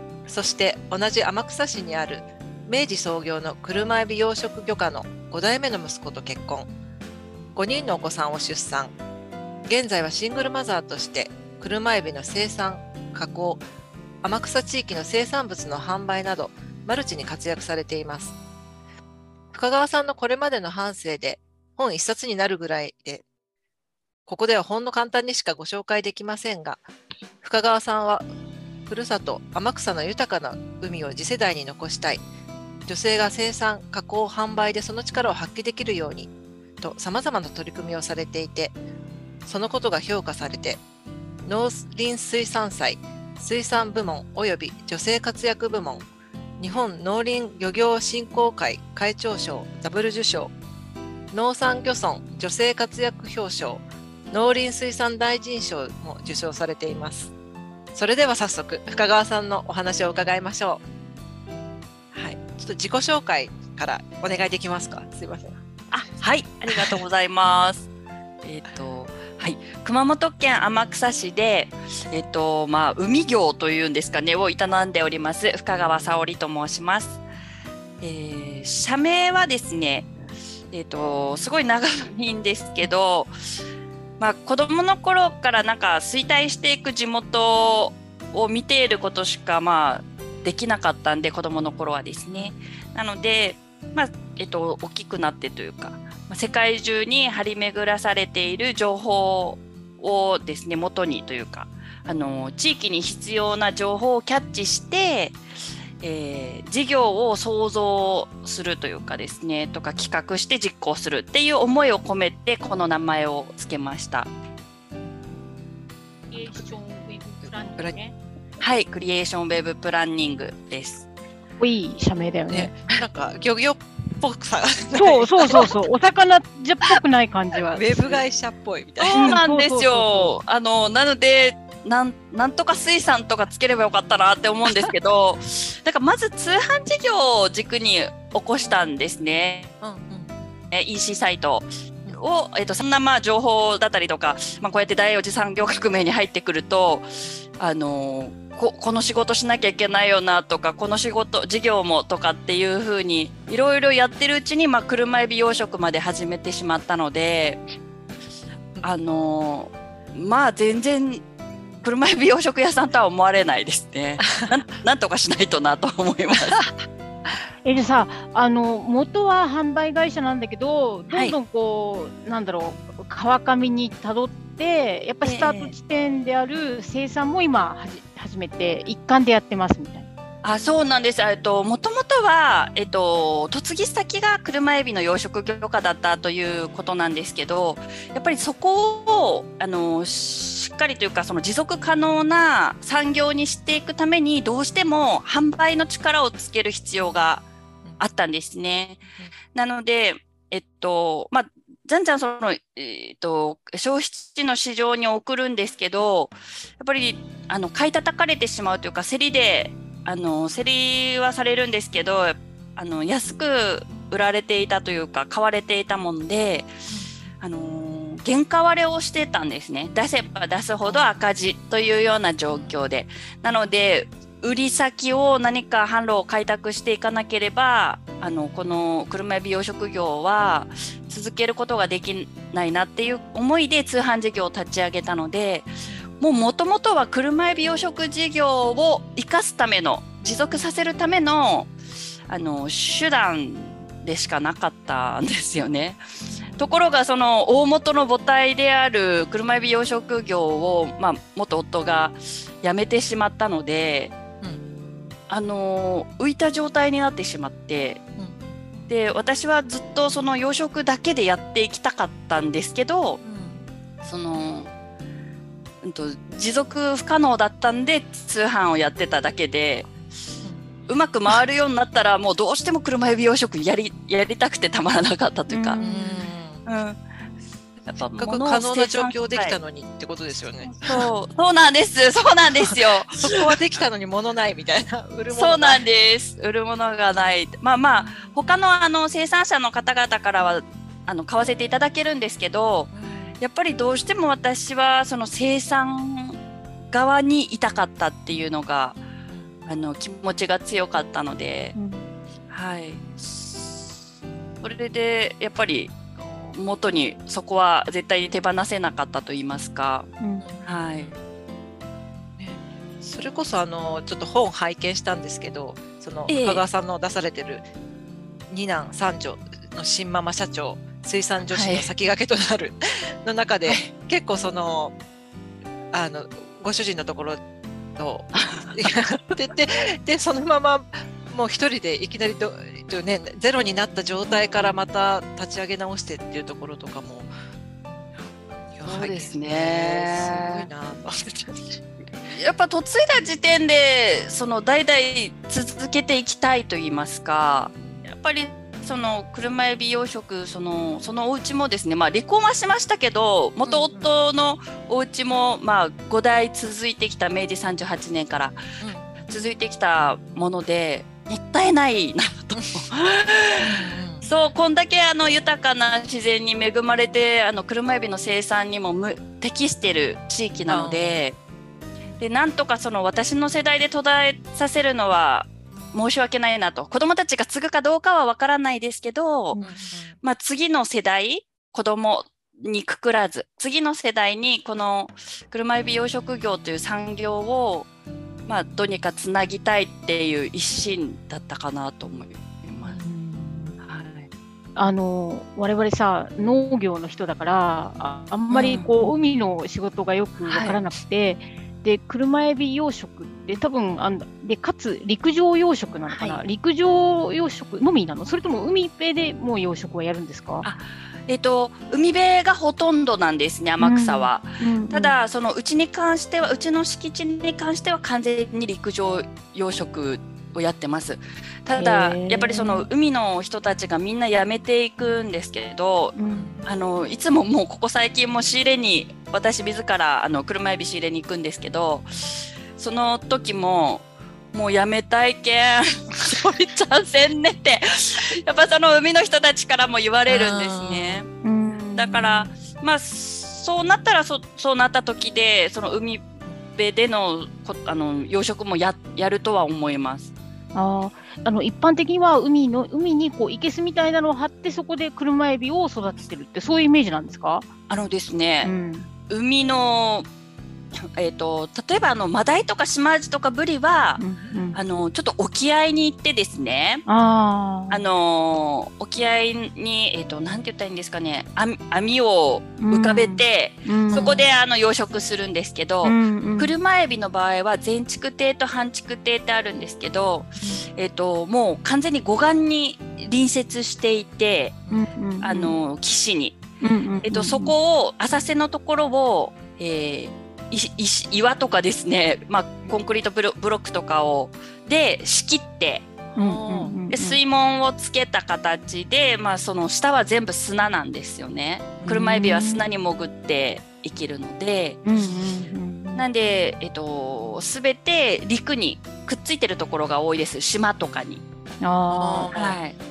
そして同じ天草市にある明治創業の車エビ養殖漁家の5代目の息子と結婚。5人のお子さんを出産。現在はシングルマザーとして車エビの生産加工天草地域の生産物の販売などマルチに活躍されています。深川さんのこれまでの半生で本一冊になるぐらいでここではほんの簡単にしかご紹介できませんが、深川さんは、ふるさと天草の豊かな海を次世代に残したい、女性が生産、加工、販売でその力を発揮できるように、と様々な取り組みをされていて、そのことが評価されて、農林水産祭、水産部門及び女性活躍部門、日本農林漁業振興会会長賞ダブル受賞、農産漁村女性活躍表彰、農林水産大臣賞も受賞されています。それでは早速深川さんのお話を伺いましょう。はい。ちょっと自己紹介からお願いできますか？すいません。あはい。ありがとうございます。えっとはい。熊本県天草市でえっとまあ海業というんですかねを営んでおります深川沙織と申します。えー、社名はですねえっとすごい長いんですけどまあ、子供の頃からなんか衰退していく地元を見ていることしかまあできなかったんで子供の頃はですね。なので、まあえっと、大きくなってというか、世界中に張り巡らされている情報をですね元にというかあの地域に必要な情報をキャッチしてえー、事業を創造するというかですねとか企画して実行するっていう思いを込めてこの名前を付けました。クリエーションウェブプランニング、ね、はいクリエーションウェブプランニングです。いい社名だよね。ねなんか漁業っぽくさそうそうそうそう お魚じゃっぽくない感じは。ウェブ会社っぽいみたいな。そうなんですよ。あのなのでなんなんとか水産とかつければよかったなって思うんですけど だからまず通販事業を軸に起こしたんですね、うんうん、EC サイトを、えっと、そんなまあ情報だったりとか、まあ、こうやって第四次産業革命に入ってくるとあのここの仕事しなきゃいけないよなとかこの仕事事業もとかっていうふうにいろいろやってるうちに、まあ、車エビ養殖まで始めてしまったのであのまあ全然車エビ養殖屋さんとは思われないですね。なんとかしないとなと思います。えでさあの元は販売会社なんだけどどんどんこう、なんだろう川上にたどってやっぱスタート地点である生産も今はじ始めて一貫でやってますみたいな。あそうなんです。えっと、もともとは、えっと、嫁ぎ先が車エビの養殖業家だったということなんですけど、やっぱりそこを、あの、しっかりというか、その持続可能な産業にしていくために、どうしても販売の力をつける必要があったんですね。なので、えっと、まあ、じゃんじゃんその、えっと、消費地の市場に送るんですけど、やっぱり、あの、買い叩かれてしまうというか、競りで、あの競りはされるんですけどあの安く売られていたというか買われていたもんで、あの原価割れをしてたんですね。出せば出すほど赤字というような状況で。なので売り先を何か販路を開拓していかなければあのこの車エビ養殖業は続けることができないなっていう思いで通販事業を立ち上げたのでもうもともとは車エビ養殖事業を生かすための持続させるためのあの手段でしかなかったんですよね。ところがその大元の母体である車エビ養殖業を、まあ、元夫が辞めてしまったので、うん。あの浮いた状態になってしまって、で私はずっとその養殖だけでやっていきたかったんですけど、その、うんと、持続不可能だったんで通販をやってただけで、うまく回るようになったらもうどうしても車エビ養殖やりやりたくてたまらなかったというか、ううん。んうん。やっぱ可能な状況できたのにってことですよね。そう。そうなんです。そうなんですよ。そこはできたのに物ないみたいな。売るもそうなんです。売るものがない。まあまあ他のあの生産者の方々からはあの買わせていただけるんですけどやっぱりどうしても私はその生産側にいたかったっていうのがあの気持ちが強かったので、うん。はい、それでやっぱり元にそこは絶対に手放せなかったと言いますか、うん。はい、それこそあのちょっと本拝見したんですけどそのええ。深川さんの出されてる二男三女の新ママ社長水産女子の先駆けとなる、の中で、結構そのあのご主人のところとやってて でそのままもう一人でいきなりど、ね、ゼロになった状態からまた立ち上げ直してっていうところとかも。そうですねすごいなやっぱ嫁いだ時点でその代々続けていきたいと言いますかやっぱりその車エビ養殖そのそのお家もですねまあ離婚はしましたけど元夫のお家もまあ5代続いてきた明治38年から続いてきたものでもったいないなと。そうこんだけあの豊かな自然に恵まれてあの車エビの生産にもむ適してる地域なのででなんとかその私の世代で途絶えさせるのは申し訳ないなと。子供たちが継ぐかどうかは分からないですけど、うんまあ、次の世代子供にくくらず次の世代にこの車エビ養殖業という産業を、まあ、どうにかつなぎたいっていう一心だったかなと思います。はいあの我々さ農業の人だからああんまりこう、海の仕事がよくわからなくて、で車エビ養殖って多分あんでかつ陸上養殖なのかな、は陸上養殖のみなの？それとも海辺でもう養殖はやるんですか、あえっと、海辺がほとんどなんですね天草は。うんただそのうちに関してはうちの敷地に関しては完全に陸上養殖をやってます。ただやっぱりその海の人たちがみんな辞めていくんですけどうん。あのいつももうここ最近も仕入れに私自らあの車エビ仕入れに行くんですけどその時ももうやめたいけん そりちゃんせんねって やっぱその海の人たちからも言われるんですね。うんだからまあそうなったらそそうなった時でその海辺でのこあの養殖もややるとは思います。あーあの一般的には海の海にこういけすみたいなのを張ってそこで車エビを育ててるってそういうイメージなんですか？あのですね、うん海のえー、と例えばあのマダイとかシマアジとかブリは、うんうん。あのちょっと沖合に行ってですねあー。あの沖合に、えー、となんて言ったらいいんですかね網網を浮かべて、うん。そこであの養殖するんですけど、うんうん。車エビの場合は全築艇と半築艇ってあるんですけど、えっともう完全に護岸に隣接していて、うんうんうん。あの岸に、うんうんうんえっとそこを浅瀬のところを、えー岩とかですね、まあ、コンクリートブロブロックとかをで仕切ってうんうんうんうんで水門をつけた形で、まあ、その下は全部砂なんですよね。車エビは砂に潜って生きるので、うんうんうんなんで、えっと、すべて陸にくっついてるところが多いです。島とかに。あーはい。